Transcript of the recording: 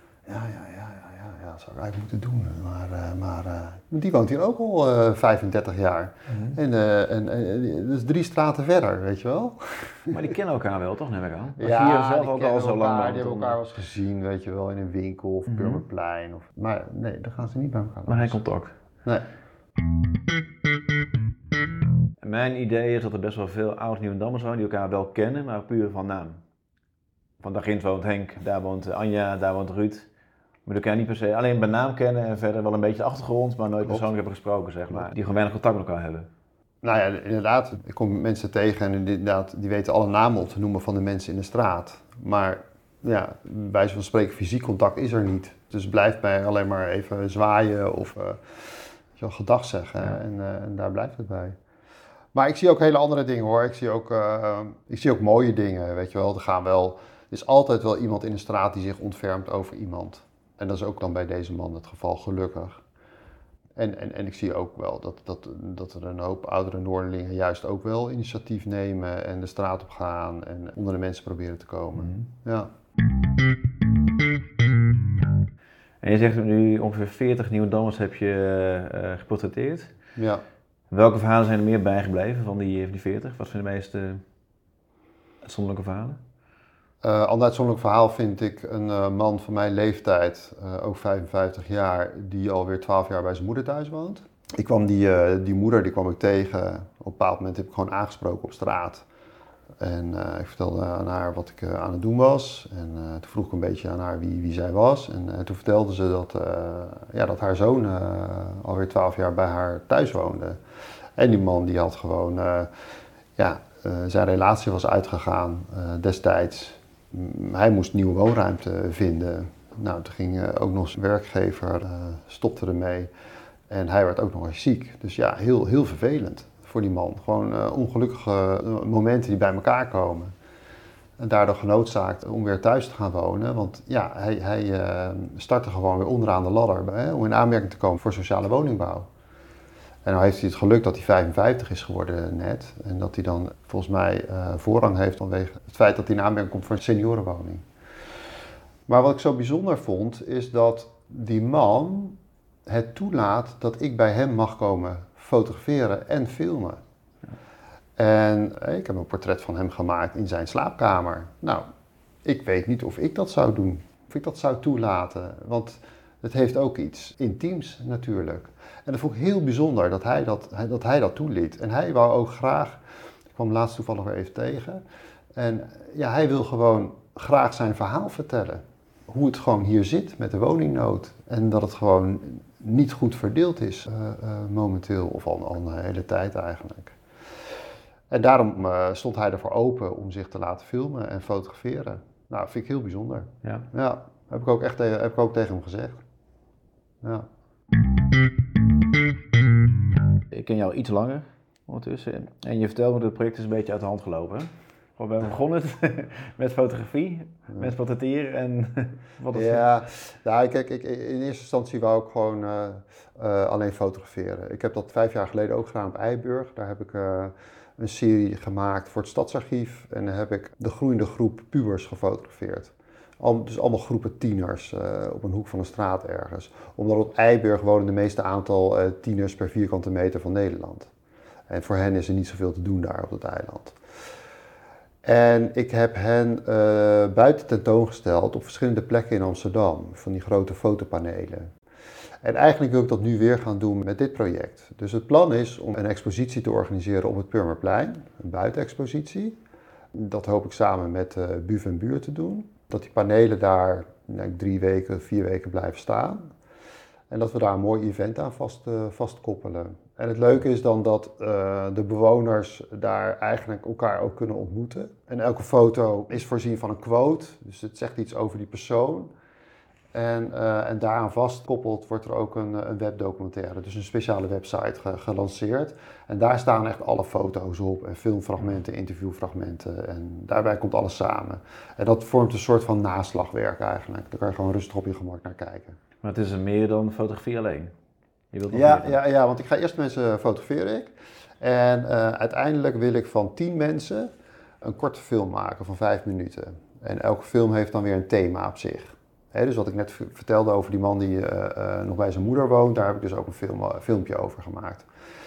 Ja, ja, ja, ja, ja, ja dat zou ik eigenlijk moeten doen. Maar, uh, maar uh, die woont hier ook al uh, 35 jaar. Mm -hmm. En, uh, en, en dat is drie straten verder, weet je wel. Maar die kennen elkaar wel, toch, neem ik aan? Maar ja, hier zelf ook al zo lang. Die hebben elkaar wel eens gezien, weet je wel, in een winkel of mm -hmm. Purmerplein. Of, maar nee, daar gaan ze niet bij elkaar Maar geen contact. Nee. Mijn idee is dat er best wel veel oud Nieuwendammers wonen die elkaar wel kennen, maar puur van naam. Van daar ginds woont Henk, daar woont Anja, daar woont Ruud. Maar elkaar niet per se alleen bij naam kennen en verder wel een beetje de achtergrond, maar nooit persoonlijk hebben gesproken, zeg maar. Die gewoon weinig contact met elkaar hebben. Nou ja, inderdaad. Ik kom mensen tegen en inderdaad, die weten alle namen op te noemen van de mensen in de straat. Maar ja, bij van spreken fysiek contact is er niet. Dus blijft bij alleen maar even zwaaien of... Uh, je gedag zeggen ja. en, uh, en, daar blijft het bij. Maar ik zie ook hele andere dingen hoor. Ik zie ook, uh, ik zie ook mooie dingen, weet je wel. Er gaan wel, er is altijd wel iemand in de straat die zich ontfermt over iemand. En dat is ook dan bij deze man het geval, gelukkig. En, en, en ik zie ook wel dat, dat, dat er een hoop oudere Noorderlingen juist ook wel initiatief nemen en de straat op gaan en onder de mensen proberen te komen. Ja. En je zegt nu ongeveer 40 nieuwe dammers heb je eh, geportretteerd. ja. Welke verhalen zijn er meer bijgebleven van die, van die 40? Wat zijn de meest eh, uitzonderlijke verhalen? Eh ander uitzonderlijk verhaal vind ik een man van mijn leeftijd, ook 55 jaar, die alweer 12 jaar bij zijn moeder thuis woont. Ik kwam die, die moeder die kwam ik tegen. Op een bepaald moment heb ik gewoon aangesproken op straat. En eh, ik vertelde aan haar wat ik eh, aan het doen was. En eh, toen vroeg ik een beetje aan haar wie, wie zij was. En toen vertelde ze dat, ja, dat haar zoon alweer 12 jaar bij haar thuis woonde. En die man die had gewoon, ja, zijn relatie was uitgegaan destijds. Hij moest nieuwe woonruimte vinden. Nou, toen ging ook nog zijn werkgever, stopte ermee. En hij werd ook nog eens ziek. Dus ja, heel, heel vervelend die man. Gewoon eh, ongelukkige eh, momenten die bij elkaar komen. En daardoor genoodzaakt om weer thuis te gaan wonen. Want ja, hij, hij eh, startte gewoon weer onderaan de ladder hè, om in aanmerking te komen voor sociale woningbouw. En nou heeft hij het geluk dat hij 55 is geworden net. En dat hij dan volgens mij voorrang heeft vanwege het feit dat hij in aanmerking komt voor een seniorenwoning. Maar wat ik zo bijzonder vond, is dat die man het toelaat dat ik bij hem mag komen fotograferen en filmen. En eh, ik heb een portret van hem gemaakt in zijn slaapkamer. Nou, ik weet niet of ik dat zou doen, of ik dat zou toelaten. Want het heeft ook iets intiems natuurlijk. En dat vond ik heel bijzonder dat hij dat, dat, hij dat toeliet. En hij wou ook graag, ik kwam laatst toevallig weer even tegen. En ja, hij wil gewoon graag zijn verhaal vertellen. Hoe het gewoon hier zit met de woningnood. En dat het gewoon niet goed verdeeld is eh, eh, momenteel, of al, al een hele tijd eigenlijk. En daarom eh, stond hij ervoor open om zich te laten filmen en fotograferen. Nou, vind ik heel bijzonder. Ja. Ja, heb ik ook echt tegen, heb ik ook tegen hem gezegd. Ja. Ik ken jou iets langer ondertussen. En je vertelde me dat het project is een beetje uit de hand gelopen. We begonnen het met fotografie, met portretteren en wat is Ja, nou, kijk, ik, in eerste instantie wou ik gewoon eh, eh, alleen fotograferen. Ik heb dat vijf jaar geleden ook gedaan op Eiburg. Daar heb ik eh, een serie gemaakt voor het Stadsarchief. En daar heb ik de groeiende groep pubers gefotografeerd. Al, dus allemaal groepen tieners op een hoek van een straat ergens. Omdat op Eiburg wonen de meeste aantal tieners per vierkante meter van Nederland. En voor hen is er niet zoveel te doen daar op dat eiland. En ik heb hen eh, buiten tentoongesteld op verschillende plekken in Amsterdam, van die grote fotopanelen. En eigenlijk wil ik dat nu weer gaan doen met dit project. Dus het plan is om een expositie te organiseren op het Purmerplein, een buitenexpositie. Dat hoop ik samen met uh, Buv en Buur te doen. Dat die panelen daar denk, drie weken, vier weken blijven staan. En dat we daar een mooi event aan vast, uh, vastkoppelen. En het leuke is dan dat uh, de bewoners daar eigenlijk elkaar ook kunnen ontmoeten. En elke foto is voorzien van een quote, dus het zegt iets over die persoon. En, uh, en daaraan vastgekoppeld wordt er ook een, een, webdocumentaire, dus een speciale website ge gelanceerd. En daar staan echt alle foto's op en filmfragmenten, interviewfragmenten en daarbij komt alles samen. En dat vormt een soort van naslagwerk eigenlijk. Daar kan je gewoon rustig op je gemak naar kijken. Maar het is er meer dan fotografie alleen? Je wilt ja, ja, ja, want ik ga eerst mensen fotograferen ik. En uh, uiteindelijk wil ik van tien mensen een korte film maken van vijf minuten. En elke film heeft dan weer een thema op zich. He, dus wat ik net vertelde over die man die uh, uh, nog bij zijn moeder woont, daar heb ik dus ook een film, filmpje over gemaakt.